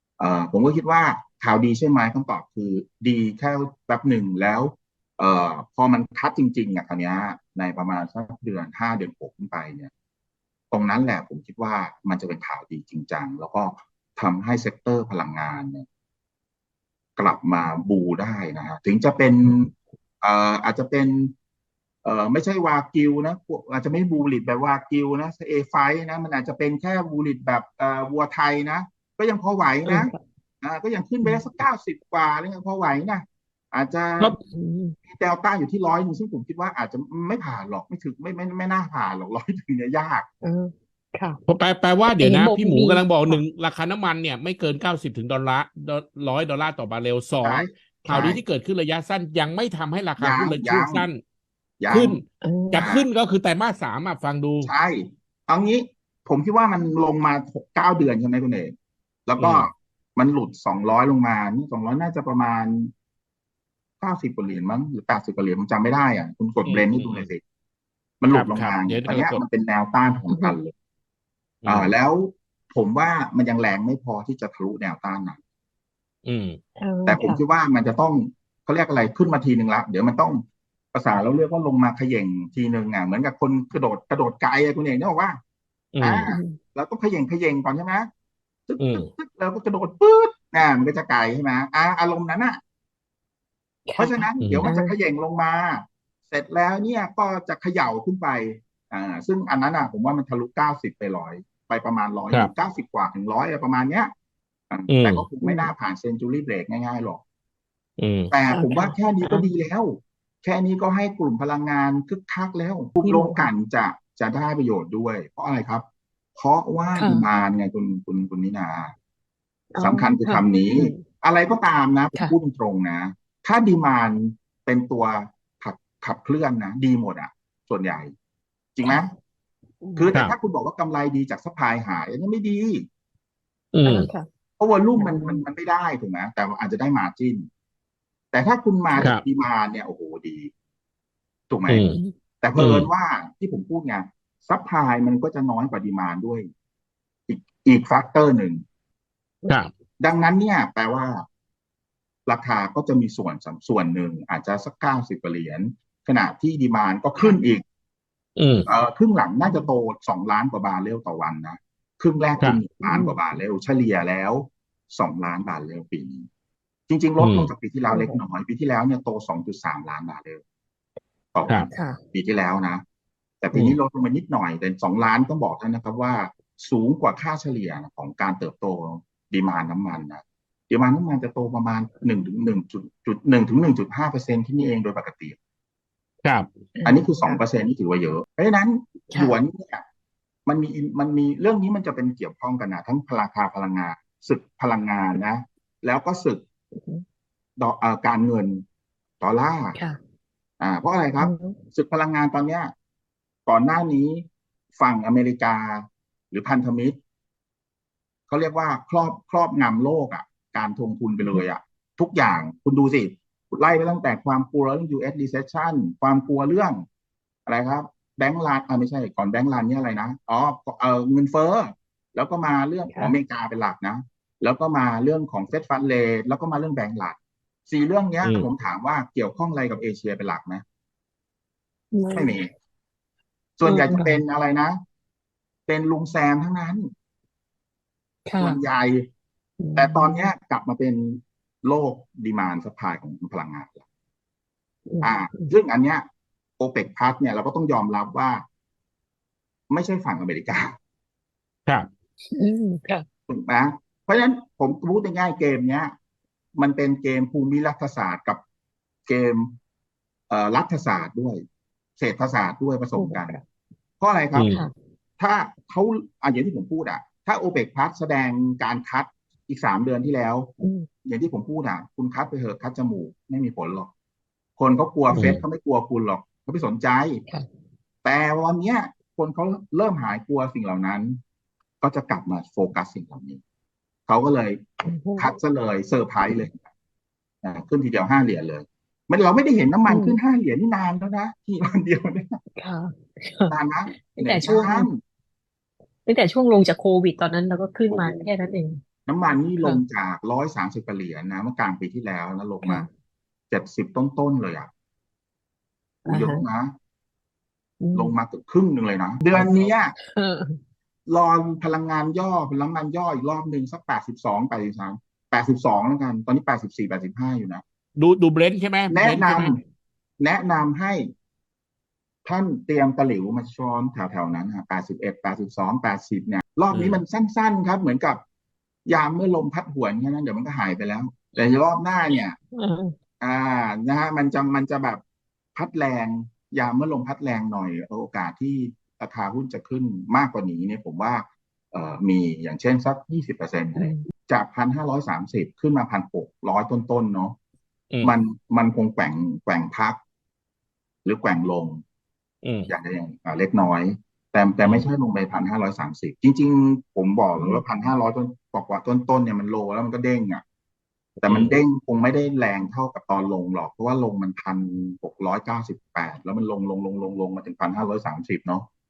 เอ่อผมก็คิดว่าข่าวดีใช่ไหมคำตอบคือดีแค่แป๊บหนึ่งแล้วเอ่อพอมันคัดจริงๆอะคราวเนี้ยในประมาณสักเดือนห้าเดือนหกขึ้นไปเนี่ย ตรงนั้นแหละผมคิดว่ามันจะเป็นข่าวดีจริงจังแล้วก็ทำให้เซกเตอร์พลังงานเนี่ยกลับมาบูได้นะฮะถึงจะเป็นเอ่ออาจจะเป็นเออไม่ใช่วากิวนะพวกอาจจะไม่บูริตแบบวากิวนะเอไฟนะมันอาจจะเป็นแค่บูริตแบบเอ่อวัวไทยนะ ก็ยังพอไหวเออนะค่ะอ่าก็ยังขึ้นไปได้สักเก้าสิบกว่าอะไรเงี้ยพอไหวนะ อาจจะครับอืมมีเดลต้าอยู่ที่ร้อยนึงซึ่งผมคิดว่าอาจจะไม่ผ่านหรอกไม่ถึงไม่ไม่ไม่น่าผ่านหรอกร้อยถึงเนี่ยยากเออค่ะแปลแปลว่าเดี๋ยวนะเห็นบอกพี่หมูมีกำลังบอกค่ะหนึ่งราคาน้ำมันเนี่ยไม่เกินเก้าสิบถึงดอลลาร์ร้อยดอลลาร์ต่อบาร์เรลสองใช่ข่าวนี้ใช่ที่เกิดขึ้นระยะสั้นยังไม่ทำให้ราคายังหุ้นระยัยะงสั้นยังขึ้นเออจะขึ้นก็คือไตรมาสสามอะฟังดูใช่เอางี้ผมคิดว่ามันลงมาหกเก้าเดือนใช่ไหมคุณเอกแล้วก็อืมมันหลุดสองร้อยลงมานี่สองร้อยน่าจะประมาณ เก้าสิบกว่าเหรียญมั้งหรือแปดสิบกว่าเหรียญผมจำไม่ได้อะคุณกดอืมเบรนนี่อืมดูเลยสิมันหลุดลงครับมาครับเดี๋ยวตอนเนี้ยเดี๋ยวกดมันเป็นแนวต้านของกันเลยอ่าแล้วผมว่ามันยังแรงไม่พอที่จะทะลุแนวต้านนะอืมเออแต่ผมค่ะคิดว่ามันจะต้องเขาเรียกอะไรขึ้นมาทีหนึ่งละเดี๋ยวมันต้องภาษาเราเรียกว่าลงมาเขย่งทีหนึ่งอะเหมือนกับคนกระโดดกระโดดไกลอะคุณเอกเนี่ยบอกว่าอือ่ามอืมเราต้องเขย่งเขย่งก่อนใช่ไหมตึ๊กอืมตึ๊กตึ๊กแล้วก็กระโดดปื๊ดอ่ามันก็จะไกลใช่ไหมอ่าอารมณ์นั้นอะ เพราะฉะนั้นอืมเดี๋ยวมันจะเขย่งลงมา เสร็จแล้วเนี่ยก็จะเขย่าขึ้นไปอ่าซึ่งอันนั้นอะผมว่ามันทะลุเก้าสิบไปร้อยไปประมาณร้อยครับเก้าสิบกว่าถึงร้อยอะไรประมาณเนี้ยอ่าอืมแต่ก็คงไม่น่าผ่านเซนจูรี่เบรกง่ายๆหรอกอืมแต่ผมว่าค่ะแค่นี้ก็ดีแล้ว แค่นี้ก็ให้กลุ่มพลังงานคึกคักแล้วกลุ่มอืมโรงกลั่นจะจะได้ประโยชน์ด้วย เพราะอะไรครับ เพราะว่าค่ะดีมานไงคุณคุณคุณนินาอ๋อสำคัญคือค่ะคำนี้อืมอะไรก็ตามนะผมค่ะพูดตรงๆนะ ถ้าดีมานเป็นตัวขับขับเคลื่อนนะดีหมดอะ ส่วนใหญ่ จริงไหมคือแต่ครับถ้าคุณบอกว่ากำไรดีจากสปายหายอันนี้ไม่ดีอืเอมอค่ะเพราะวอลลุ่มมันอืมมันมันไม่ได้ถูกไหมแต่ว่าอาจจะได้มาจิ้น แต่ถ้าคุณมาคจารักบดีมานเนี่ยโอ้โหดีถูกไหมอืมแต่เผอิญอืมว่าที่ผมพูดไงซัพพลายมันก็จะน้อยกว่าดีมานด้วย อีกอีกแฟกเตอร์หนึ่งครับดังนั้นเนี่ย แปลว่า ราคาก็จะมีส่วนสำส่วนหนึ่งอาจจะสักเก้าสิบเหรียญขณะที่ดีมานก็ขึ้นอีกอืมเอ่อครึ่งหลังน่าจะโตสองล้านกว่าบาร์เรลต่อวันนะครึ่งแรกครัขึ้บนหนึ่งล้านกว่าบาร์เรลเฉลี่ยแล้วสองล้านบาร์เรลปีนี้จริงๆลดอืมลงจากปีที่แล้วเล็กน้อยปีที่แล้วเนี่ยโตสองจุดสามล้านบาร์เรลต่อควัรันบค่ะปีที่แล้วนะ แต่ปีนี้ลดลงมานิดหน่อยแต่สองล้านต้องบอกท่านนะครับว่าสูงกว่าค่าเฉลี่ยของการเติบโตดีมานน้ำมันนะ ดีมานน้ำมันจะโตประมาณหนึ่งถึงหนึ่งจุดจุดหนึ่งถึงหนึ่งจุดห้าเปอร์เซ็นที่นี่เองโดยปกติ ครับ อันนี้คือสองเปอร์เซ็นนี่ถือว่าเยอะ เพราะฉะนั้นหค่ะยวนเนี่ยมันมีมันมีเรื่องนี้มันจะเป็นเกี่ยวข้องกันนะทั้งพลังคาพลังงานศึกพลังงานนะ แล้วก็ศึกอืมดอเอ่อการเงินดอลลาร์ค่ะอ่า เพราะอะไรครับอืมศึกพลังงานตอนเนี้ย ก่อนหน้านี้ฝั่งอเมริกาหรือพันธมิตรเขาเรียกว่าครอบครอบงำโลกอะ การทวงทุนไปเลยอะทุกอย่างคุณดูสิไล่ไปตั้งแต่ความกลัวเรื่อง US recession ความกลัวเรื่อง อะไรครับ แบงก์รันอ่าไม่ใช่ก่อนแบงก์รันเนี่ยอะไรนะอ๋อเออเงินเฟ้อแล้วก็มาเรื่องของอเมริกาเป็นหลักนะ แล้วก็มาเรื่องของเฟดฟันเลทแล้วก็มาเรื่องแบงก์รันสี่เรื่องเนี้ยอืมผมถามว่าเกี่ยวข้องอะไรกับเอเชียเป็นหลักไหมไม่ไม่มี ส่วนใหญ่อืมจะเป็นอะไรนะ เป็นลุงแซมทั้งนั้นค่ะส่วนใหญ่ม แต่ตอนเนี้ยกลับมาเป็นโลกดีมานสปายของพลังงานแล้วมอ่า ซึ่งอันเนี้ยโอเปกพัทเนี่ยเราก็ต้องยอมรับว่า ไม่ใช่ฝั่งอเมริกา ครับอืมค่ะถูกไหมเพราะฉะนั้นผมพูดง่ายๆเกมเนี้ย มันเป็นเกมภูมิรัฐศาสตร์กับเกมเอ่อรัฐศาสตร์ด้วย เศรษฐศาสตร์ด้วยผสมกันค่ะเพราะอะไรครับอืมค่ะถ้าเขาอะอย่างที่ผมพูดอะ ถ้าโอเปกพัทแสดงการคัด อีกสามเดือนที่แล้วอืมอย่างที่ผมพูดอะคุณคัดไปเถอะคัดจมูกไม่มีผลหรอก คนเขากลัวอืมเฟดเขาไม่กลัวคุณหรอกเขาไม่สนใจค่ะแต่วันเนี้ย คนเขาเริ่มหายกลัวสิ่งเหล่านั้น ก็จะกลับมาโฟกัสสิ่งเหล่านี้เขาก็เลยอืมคัดซะเลยเซอร์ไพรส์เลยอ่าขึ้นทีเดียวห้าเหรียญเลย มันเราไม่ได้เห็นน้ำมันอืมขึ้นห้าเหรียญนี่นานแล้วนะที่วันเดียวเนี่ยค่ะนานนะตั้งแต่ช่วงนานตั้งแต่ช่วงลงจากโควิดตอนนั้นเราก็ขึ้นมาโอ้โหแค่นั้นเอง น้ำมันนี่ลค่ะงจากร้อยสามสิบเหรียญนะเมื่อกลางปีที่แล้วนะลงมาค่ะเจ็ดสิบต้นๆเลยอะโอ้อ่าเยอะฮะนะอืมลงมาเกือบครึ่งหนึ่งเลยนะเดือนเนี้ยเออรอพลังงานย่อพลังงานย่ออีกรอบหนึ่งสักแปดสิบสองแปดสิบสามแปดสิบสองแล้วกัน ตอนนี้แปดสิบสี่แปดสิบห้าอยู่นะดูดูเบรนท์ใช่ไหมเบแนะรนท์นำใช่ไหมแนะนำให้ ท่านเตรียมตะหลิวมาช้อนแถวๆนั้นฮะ81 82 80เนี่ย รอบนี้อืมมันสั้น ๆ ครับ เหมือนกับ ยามเมื่อลมพัดหวนแค่นั้นเดี๋ยวมันก็หายไปแล้ว แต่รอบหน้าเนี่ยอ่าอ่านะฮะมันจะมันจะแบบพัดแรง ยามเมื่อลมพัดแรงหน่อยโอกาสที่ราคาหุ้นจะขึ้นมากกว่านี้เนี่ยผมว่าเอ่อมีอย่างเช่นสัก20เปอร์เซ็นต์อืมจากพันห้าร้อยสามสิบขึ้นมาพันหกร้อยต้นๆเนาะอืมมันมันคงแกว่งแกว่งพัก หรือแกว่งลงอืมอย่างใดอย่างอ่าเล็กน้อย แต่แต่ไม่ใช่ลงไปพันห้าร้อยสามสิบจริง ๆ ผมบอกเลยว่าพันห้าร้อยต้นกว่าๆต้นๆเนี่ยมันโลแล้วมันก็เด้งอะ แต่มันอืมเด้งคงไม่ได้แรงเท่ากับตอนลงหรอก เพราะว่าลงมันพันหกร้อยเก้าสิบแปดแล้วมันลงลงลงลงลงมาถึงพันห้าร้อยสามสิบเนาะ